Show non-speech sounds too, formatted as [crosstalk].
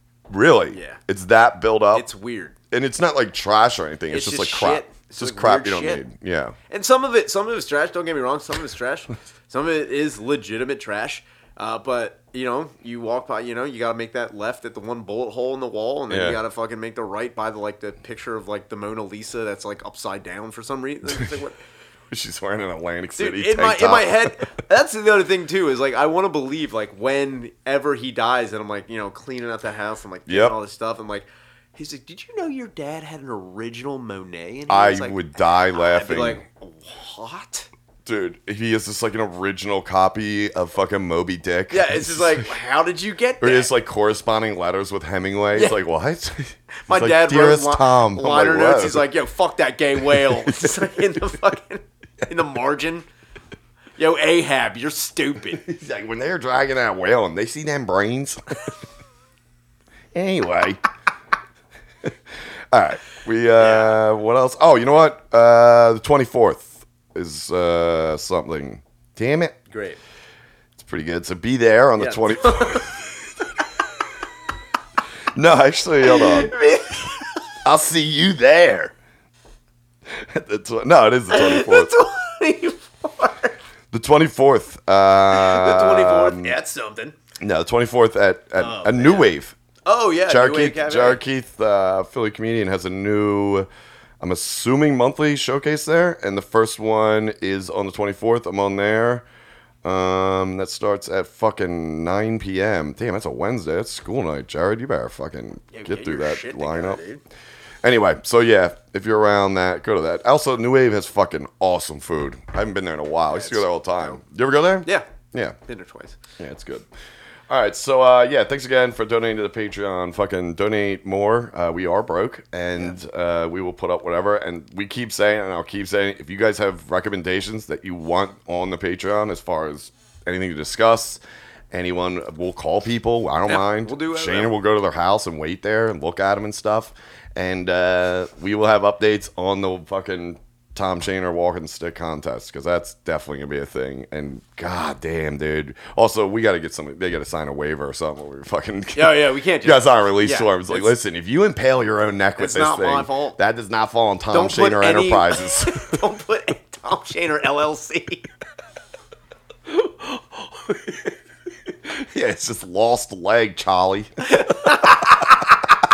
Really? Yeah. It's that built up, It's weird. and it's not like trash or anything. It's, It's just, just like crap. shit. It's It's just like crap weird you don't shit. need. Yeah. [laughs] And some of it, some of it's trash. Don't get me wrong. Some of it's trash. some of it is legitimate trash. Uh, but you know, you walk by. You know, you got to make that left at the one bullet hole in the wall, and then Yeah. you got to fucking make the right by the like the picture of like the Mona Lisa that's like upside down for some reason. It's [laughs] like, what? She's wearing an Atlantic Dude, City in tank my top. in my [laughs] head, that's the other thing too. Is like I want to believe like whenever he dies, and I'm like you know cleaning out the house, I'm like getting Yep. all this stuff, I'm like. He's like, did you know your dad had an original Monet? And he I was like, would die I'd be laughing. like, what? Dude, he is just like an original copy of fucking Moby Dick. Yeah, it's just like, how did you get Or there? it's like corresponding letters with Hemingway. It's Yeah. like what? [laughs] My It's like, dad dearest wrote li- Tom. I'm liner like, notes. "Whoa." He's like, yo, fuck that gay whale. [laughs] It's just like in the fucking in the margin. Yo, Ahab, you're stupid. [laughs] He's like, when they're dragging that whale and they see them brains. [laughs] anyway. [laughs] All right. We uh what else? Oh, you know what? Uh the 24th is uh something. Damn it. Great. It's pretty good. So be there on the Yeah. 24th. [laughs] no, actually, hold on. I'll see you there. [laughs] The tw- no, it is the [laughs] 24th. Twenty fourth. [laughs] The 24th. The Uh, twenty fourth. Yeah, that's something. No, the 24th at, at a new wave. Oh yeah, New Wave Jarkeith, Cafe. Jarkeith uh, Philly comedian, has a new I'm assuming monthly showcase there, and the first one is on the 24th. I'm on there. Um, that starts at fucking 9 p.m. Damn, that's a Wednesday. That's school night, Jared. You better fucking Yeah, get through your that shit together, lineup. dude. Anyway, so yeah, if you're around that, go to that. Also, New Wave has fucking awesome food. I haven't been there in a while. I used to go there all the time. You ever go there? Yeah. Yeah. Been there twice. [laughs] Yeah, it's good. All right, so uh, yeah, thanks again for donating to the Patreon. Fucking donate more. Uh, we are broke, and uh, we will put up whatever. And we keep saying, and I'll keep saying, if you guys have recommendations that you want on the Patreon, as far as anything to discuss, anyone, we'll call people. I don't Yeah, mind. we'll do it. Shana will go to their house and wait there and look at them and stuff, and uh, we will have updates on the fucking. Tom Shaner walking stick contest because that's definitely gonna be a thing. And god damn, dude. Also, we got to get something. They got to sign a waiver or something. Where we fucking [laughs] Yeah, yeah, we can't [laughs] You got to just. sign a release yeah, form. It's like, it's- listen, if you impale your own neck with It's this not thing, my fault. that does not fall on Tom Don't put Shaner any- [laughs] Enterprises. [laughs] don't put Tom Shaner LLC. yeah, it's just lost [laughs] leg, Charlie.